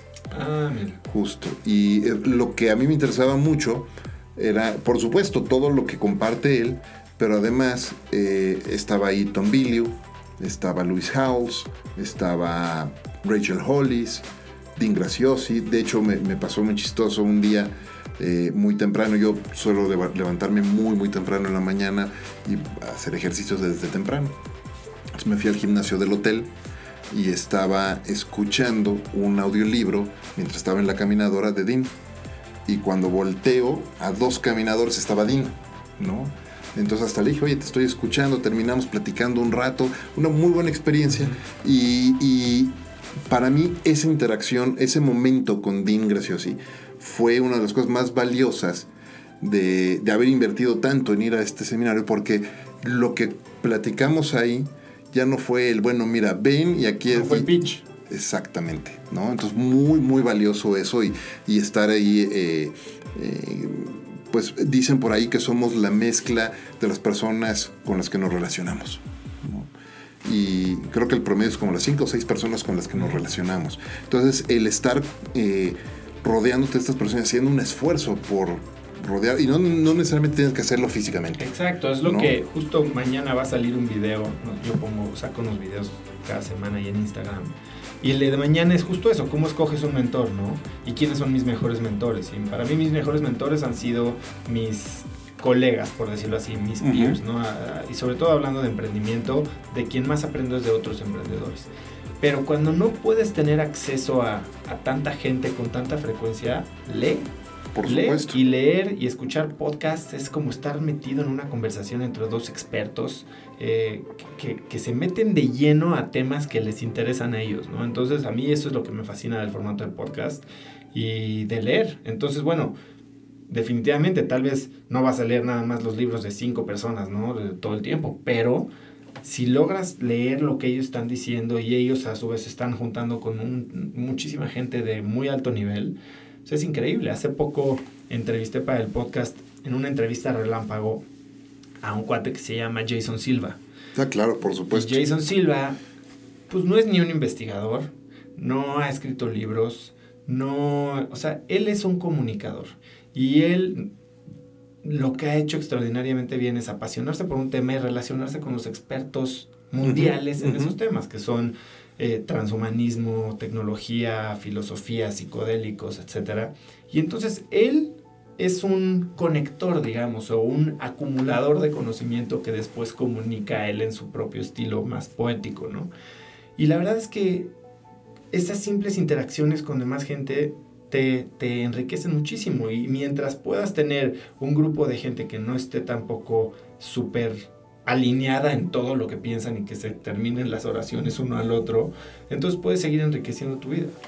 Ah, mira. Justo. Y eh, lo que a mí me interesaba mucho era, por supuesto, todo lo que comparte él, pero además eh, estaba ahí Tom Billieu, estaba Luis Howells, estaba Rachel Hollis, Dean Graciosi. De hecho, me, pasó muy chistoso un día eh, muy temprano. Yo suelo levantarme muy, muy temprano en la mañana y hacer ejercicios desde temprano. Entonces me fui al gimnasio del hotel y estaba escuchando un audiolibro mientras estaba en la caminadora de Dean. Y cuando volteo, a dos caminadores estaba Dean, ¿no? Entonces hasta le dije, oye, te estoy escuchando, terminamos platicando un rato, una muy buena experiencia. Y, para mí esa interacción, ese momento con Dean Graciosi fue una de las cosas más valiosas de, haber invertido tanto en ir a este seminario, porque lo que platicamos ahí ya no fue el, bueno, mira, ven y aquí... No fue el pitch. Exactamente, ¿no? Entonces muy, muy valioso eso y, estar ahí... Eh, eh, pues dicen por ahí que somos la mezcla de las personas con las que nos relacionamos. Y creo que el promedio es como las cinco o seis personas con las que nos relacionamos. Entonces, el estar eh, rodeándote de estas personas, haciendo un esfuerzo por rodear, y no, necesariamente tienes que hacerlo físicamente. Exacto, es lo que justo mañana va a salir un video, yo pongo, saco unos videos cada semana ahí en Instagram y el de mañana es justo eso, cómo escoges un mentor, ¿no? Y quiénes son mis mejores mentores. Y para mí mis mejores mentores han sido mis colegas, por decirlo así, mis peers, ¿no? Y sobre todo hablando de emprendimiento, de quien más aprendo es de otros emprendedores. Pero cuando no puedes tener acceso a, a tanta gente con tanta frecuencia, lee por supuesto. Y leer y escuchar podcasts es como estar metido en una conversación entre dos expertos eh, que, se meten de lleno a temas que les interesan a ellos, ¿no? Entonces a mí eso es lo que me fascina del formato del podcast y de leer. Entonces, bueno, definitivamente tal vez no vas a leer nada más los libros de cinco personas, ¿no? De todo el tiempo, pero si logras leer lo que ellos están diciendo y ellos a su vez están juntando con muchísima gente de muy alto nivel, es increíble. Hace poco entrevisté para el podcast, en una entrevista relámpago, a un cuate que se llama Jason Silva. Ah, claro, por supuesto. Jason Silva, pues no es ni un investigador, no ha escrito libros, no, o sea, él es un comunicador. Y él lo que ha hecho extraordinariamente bien es apasionarse por un tema y relacionarse con los expertos mundiales en esos temas, que son eh, transhumanismo, tecnología, filosofía, psicodélicos, etc. Y entonces él es un conector, digamos, o un acumulador de conocimiento que después comunica a él en su propio estilo más poético, ¿no? Y la verdad es que esas simples interacciones con demás gente te, te, enriquecen muchísimo y mientras puedas tener un grupo de gente que no esté tampoco súper alineada en todo lo que piensan y que se terminen las oraciones uno al otro, entonces puedes seguir enriqueciendo tu vida.